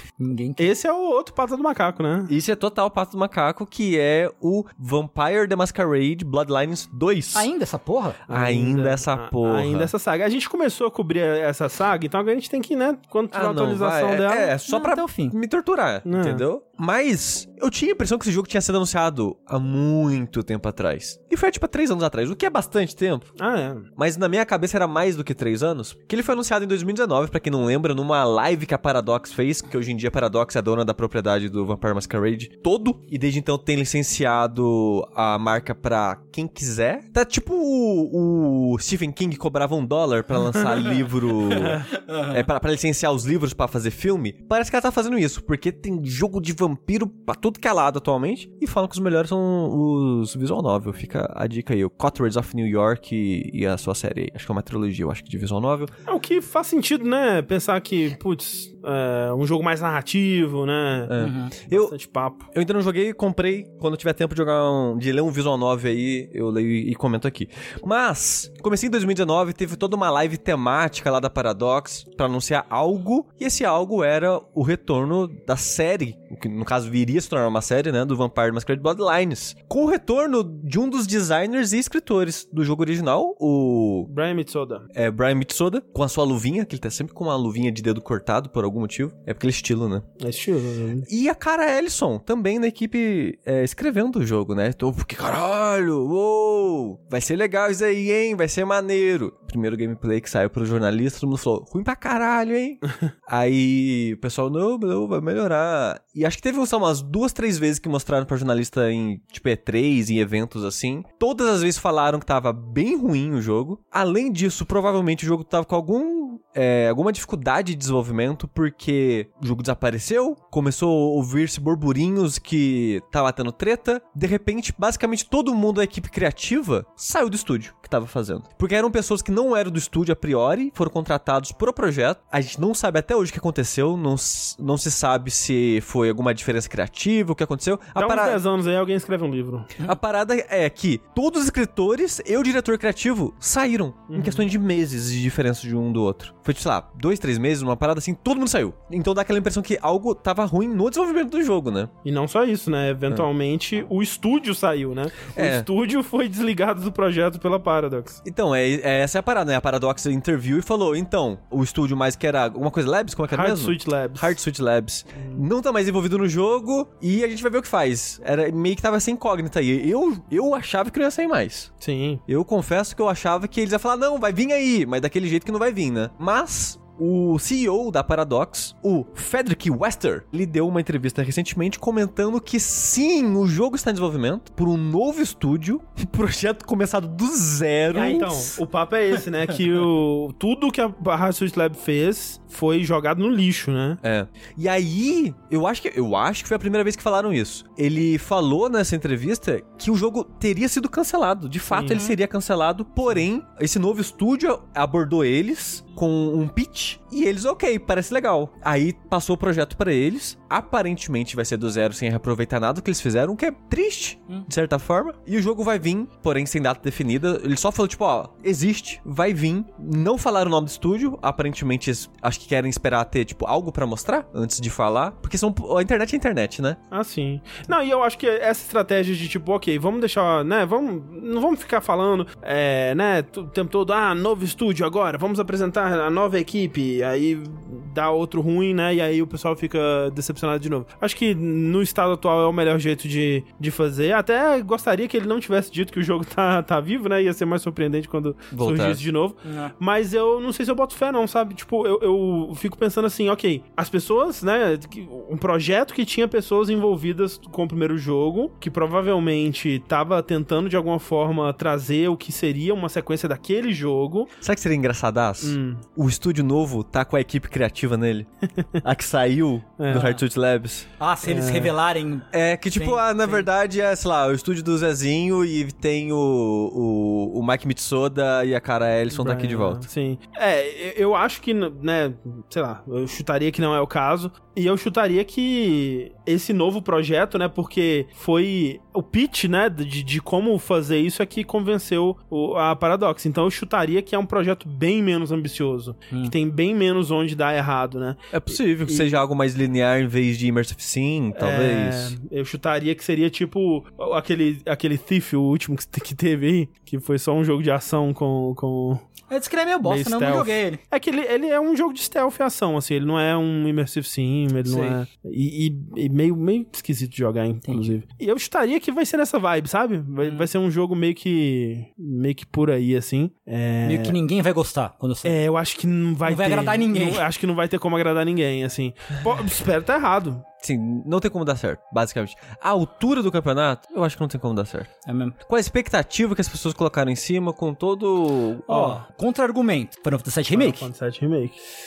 Ninguém quer. Esse é o outro pata do macaco, né? Isso é total pato do macaco, que é o Vampire the Masquerade Bloodlines 2. Ainda essa porra? Ainda essa a- porra. Ainda essa saga. A gente começou a cobrir essa saga, então agora a gente tem que, né, quando tiver Ah, a atualização vai. dela. É, é só Não, pra até o fim. me torturar, Não. entendeu? Mas eu tinha a impressão que esse jogo tinha sido anunciado há muito tempo atrás. E foi tipo há três anos atrás, o que é bastante tempo. Ah, é. Mas na minha cabeça era mais do que três anos. Que ele foi anunciado em 2019, pra quem não lembra, numa live que a Paradox fez, que hoje em dia a Paradox é dona da propriedade do Vampire Masquerade todo. E desde então tem licenciado a marca pra quem quiser. Tá tipo o, o Stephen King cobrava um dólar pra lançar livro. é, pra, pra licenciar os livros pra fazer filme. Parece que ela tá fazendo isso, porque tem jogo de vampiro pra tudo que é lado atualmente. E falam que os melhores são os visual novel. Fica a dica aí: o Cottereds of New York e, e a sua série. Acho que é uma trilogia, eu acho que de visual novel. É o que faz sentido, né? Pensar que, putz, é um jogo mais narrativo, né? Uhum. Eu, papo. Eu ainda não joguei, comprei. Quando tiver tempo de jogar um, de ler um visual novel aí, eu leio e comento aqui. Mas, comecei em 2019, teve toda uma live temática lá da Paradox pra anunciar algo, e esse algo era o retorno da série, que no caso viria se tornar uma série, né, do Vampire Masquerade Bloodlines, com o retorno de um dos designers e escritores do jogo original, o Brian Mitsoda. é, Brian Mitsoda, com a sua luvinha, que ele tá sempre com uma luvinha de dedo cortado por algum motivo, é porque ele é estilo, né? É estilo. né? E a Cara Ellison, também na equipe é, escrevendo o jogo, né? Então, porque caralho, uou, vai ser legal isso aí, hein? Vai ser maneiro. Primeiro gameplay que saiu pro jornalista, todo mundo falou, ruim pra caralho, hein? aí o pessoal, não, não, vai melhorar. E acho que teve só umas duas, três vezes que mostraram pra jornalista em, tipo, E3, em eventos assim. Todas as vezes falaram que tava bem ruim o jogo. Além disso, provavelmente o jogo tava com algum é, alguma dificuldade de desenvolvimento porque o jogo desapareceu, começou a ouvir-se burburinhos que tava tendo treta, de repente, basicamente todo mundo da equipe criativa saiu do estúdio que tava fazendo. Porque eram pessoas que não eram do estúdio a priori, foram contratados pro projeto. A gente não sabe até hoje o que aconteceu, não, não se sabe se foi alguma diferença criativa, o que aconteceu. A Dá parada... uns 10 anos aí alguém escreve um livro. A parada é que todos os escritores e o diretor criativo saíram uhum. em questões de meses de diferença de um do outro. Foi, sei lá, dois, três meses, uma parada assim, todo mundo saiu. Então dá aquela impressão que algo tava ruim no desenvolvimento do jogo, né? E não só isso, né? Eventualmente é. o estúdio saiu, né? O é. estúdio foi desligado do projeto pela Paradox. Então, é, é essa é a parada, né? A Paradox interviu e falou: então, o estúdio mais que era alguma coisa Labs, como é que era Hard mesmo? Suite Labs. Hard Suite Labs. Hum. Não tá mais envolvido no jogo e a gente vai ver o que faz. Era meio que tava sem incógnita aí. Eu, eu achava que não ia sair mais. Sim. Eu confesso que eu achava que eles iam falar: não, vai vir aí, mas daquele jeito que não vai vir, né? Mas o CEO da Paradox, o Frederick Wester, ele deu uma entrevista recentemente comentando que sim, o jogo está em desenvolvimento por um novo estúdio, projeto começado do zero. Ah, então, o papo é esse, né? Que o, tudo que a Hardsuit Lab fez foi jogado no lixo, né? É. E aí, eu acho que eu acho que foi a primeira vez que falaram isso. Ele falou nessa entrevista que o jogo teria sido cancelado. De fato, ele seria cancelado, porém, esse novo estúdio abordou eles com um pitch much. E eles, ok, parece legal. Aí passou o projeto para eles. Aparentemente vai ser do zero sem reaproveitar nada que eles fizeram, o que é triste, hum. de certa forma. E o jogo vai vir, porém sem data definida. Ele só falou, tipo, ó, existe, vai vir. Não falaram o nome do estúdio. Aparentemente, acho que querem esperar ter, tipo, algo para mostrar antes de falar. Porque são, a internet é internet, né? Ah, sim. Não, e eu acho que essa estratégia de, tipo, ok, vamos deixar, né, vamos, não vamos ficar falando, é, né, o tempo todo, ah, novo estúdio agora, vamos apresentar a nova equipe, aí dá outro ruim, né? E aí o pessoal fica decepcionado de novo. Acho que no estado atual é o melhor jeito de, de fazer. Até gostaria que ele não tivesse dito que o jogo tá, tá vivo, né? Ia ser mais surpreendente quando Voltar. surgisse de novo. É. Mas eu não sei se eu boto fé, não, sabe? Tipo, eu, eu fico pensando assim, ok, as pessoas, né? Um projeto que tinha pessoas envolvidas com o primeiro jogo, que provavelmente tava tentando de alguma forma trazer o que seria uma sequência daquele jogo. Sabe que seria engraçadaço? Hum. O estúdio novo tá com a equipe criativa nele. a que saiu é. do Hardsuit Labs. Ah, se eles é. revelarem. É, que tipo, sim, ah, na sim. verdade é, sei lá, o estúdio do Zezinho e tem o, o, o Mike Mitsoda e a cara Ellison tá aqui de volta. Sim. É, eu acho que, né, sei lá, eu chutaria que não é o caso. E eu chutaria que esse novo projeto, né, porque foi o pitch, né, de, de como fazer isso é que convenceu o, a Paradox. Então eu chutaria que é um projeto bem menos ambicioso, hum. que tem bem menos onde dar errado, né? É possível que e, seja algo mais linear em vez de immersive sim, talvez. É, eu chutaria que seria tipo aquele, aquele Thief, o último que, que teve aí, que foi só um jogo de ação com, com eu disse que ele é meio bosta, meio não, não joguei ele. É que ele, ele é um jogo de stealth e ação, assim, ele não é um immersive sim, ele Sim. não é... E, e, e, meio, meio esquisito de jogar, inclusive. Entendi. E eu estaria que vai ser nessa vibe, sabe? Vai, hum. vai ser um jogo meio que... meio que por aí, assim. É... Meio que ninguém vai gostar quando sair. É, eu acho que não vai Não vai agradar ninguém. Não, acho que não vai ter como agradar ninguém, assim. Pô, espero estar tá errado. Sim, não tem como dar certo, basicamente. A altura do campeonato, eu acho que não tem como dar certo. É mesmo. Com a expectativa que as pessoas colocaram em cima, com todo. Ó, oh, contra-argumento. Final Fantasy VII Remake. Final Fantasy VII Remake.